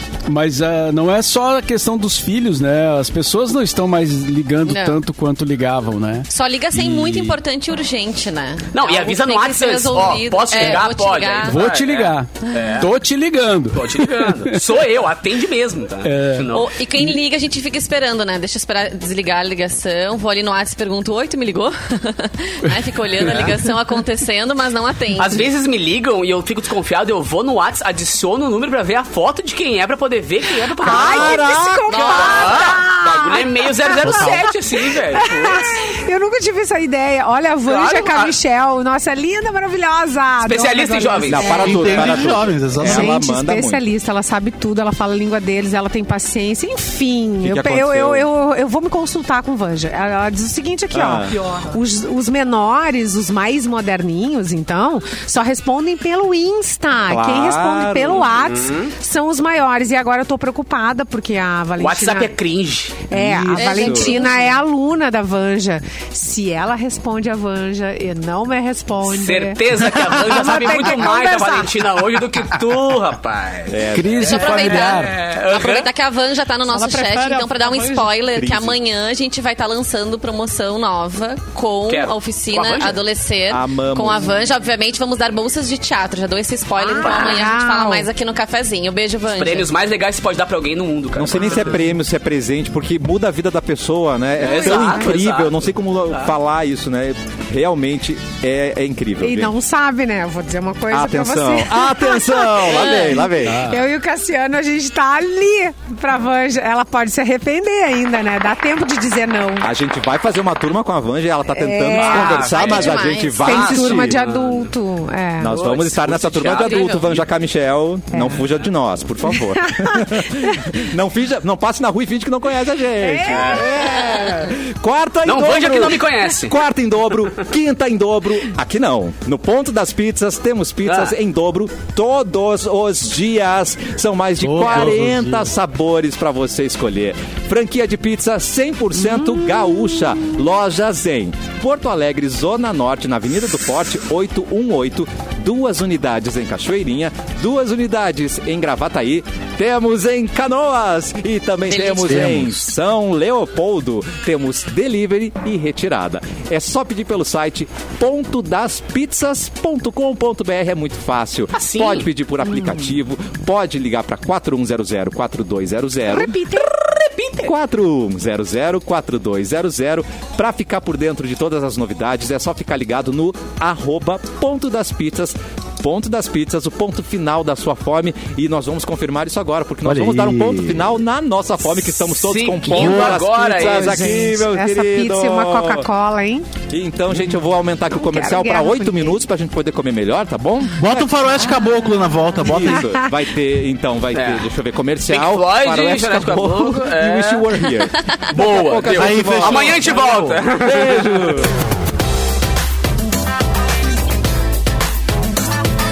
mas ah, não é só a questão dos filhos, né? As pessoas não estão mais ligando Não. tanto quanto ligavam, né? Só liga sem muito importante e urgente, né? Não, e Algo avisa que no tem que ser WhatsApp. Ó, resolvido. posso É, chegar? vou te Pode. ligar. Aí tu Vou vai, te é. ligar. Tô te ligando. Tô te ligando. Sou eu, atende mesmo, tá? É. Senão- Ou- e quem liga, a gente fica esperando, né? Deixa eu esperar desligar a ligação. Vou ali no WhatsApp e pergunto: Oi, tu me ligou? Aí fica olhando a É. ligação acontecendo, mas não atende. Às vezes me ligam e eu fico desconfiado, eu vou no WhatsApp, adiciono o número pra ver a foto de quem é, pra poder ver quem é, pra poder... Ai, que psicopata! Ah, bagulho é meio 007, assim, velho. Putz. Eu nunca tive essa ideia. Olha, a Vanja Claro, Carmichel, nossa é linda, maravilhosa. Especialista em Adoro, adoro. jovens. Não, para tudo, Entende para de tudo. É. jovens, exatamente. Ela Gente, manda muito. especialista, ela sabe tudo, ela fala a língua deles, ela tem paciência, enfim. que eu, que eu, eu, aconteceu? eu, eu vou me consultar com Vanja. Ela ela diz o seguinte aqui, Ah. ó. Os, os menores, os mais moderninhos, então, só respondem pelo Insta. Quem responde pelo Whats Uhum. são os maiores. E agora eu tô preocupada, porque a O Valentina. WhatsApp é cringe. É, a Isso. Valentina é aluna da Vanja. Se ela responde a Vanja e não me responde. Certeza que a Vanja é? Vamos sabe ter muito que mais da conversar. Valentina hoje do que tu, rapaz. É. Crise aproveitar. familiar. Aproveitar que a Van já tá no nosso chat, prefere então, a- pra dar um a Van- spoiler, Crise. que amanhã a gente vai estar lançando promoção nova com Quero. a Com a oficina Vanja? Adolescer. Amamos. Com a Vanja, obviamente, vamos dar bolsas de teatro. Já dou esse spoiler, então amanhã a gente legal. fala mais aqui no cafezinho. Beijo, Vanja. Prêmios mais legais que você pode dar pra alguém no mundo, cara. Não sei nem se é prêmio, se é presente, porque muda a vida da pessoa, né? É, tão Exato, incrível, exato. não sei como falar isso, né? Realmente é, é incrível. E gente. não sabe, né? Eu vou dizer uma coisa Atenção, Ah. pra você. atenção! É. Ah. Lá vem, lá vem. Eu e o Cassiano, a gente tá ali pra Vanja. Ela pode se arrepender ainda, né? Dá tempo de dizer não. A gente vai fazer uma turma com a Vanja, ela tá tentando É. conversar, Ah, mas vai a demais. gente vai Tem assistir. turma de adulto. É. Nós Putz, vamos estar nessa putz, turma de já. adulto, Vanja K. Michel. Não fuja de nós, por favor. não, finja, não passe na rua e finge que não conhece a gente. É. Quarta em Não dobro. vanja que não me conhece. Quarta em dobro, quinta em dobro. Aqui não. No ponto das pizzas, temos pizzas Ah. em dobro todos os dias. São mais de Todos os 40 dias. sabores para você escolher. Franquia de pizza 100% Hum. gaúcha. Lojas em Porto Alegre, Zona Norte, na Avenida do Forte, 818. Duas unidades em Cachoeirinha, duas unidades em Gravataí. Temos em Canoas e também Delícia. temos em São Leopoldo. Temos delivery e retirada. É só pedir pelo site pontodaspizzas.com.br. É muito fácil. Assim? Pode pedir por aplicativo, pode ligar um para 4100-4200. Repita. 4100-4200. Pra ficar por dentro de todas as novidades, é só ficar ligado no arroba ponto das pizzas. Ponto das pizzas, o ponto final da sua fome. E nós vamos confirmar isso agora, porque nós Olha vamos dar um aí. ponto final na nossa fome, que estamos todos com ponto Seguindo das agora, pizzas hein, aqui, meu Essa querido. pizza e uma Coca-Cola, hein? Então, gente, eu vou aumentar aqui o comercial quero pra guerra, 8 porque- minutos pra gente poder comer melhor, tá bom? Bota o faroeste caboclo na volta, bota Isso, vai ter, então, vai ter, deixa eu ver, comercial, É. Pink Floyd, Faroeste Jonathan Caboclo Caboclo, e é. Wish You Were Here. Boa, Daqui a pouco deu. a gente Aí, volta. fechou. Amanhã a gente volta. Beijo.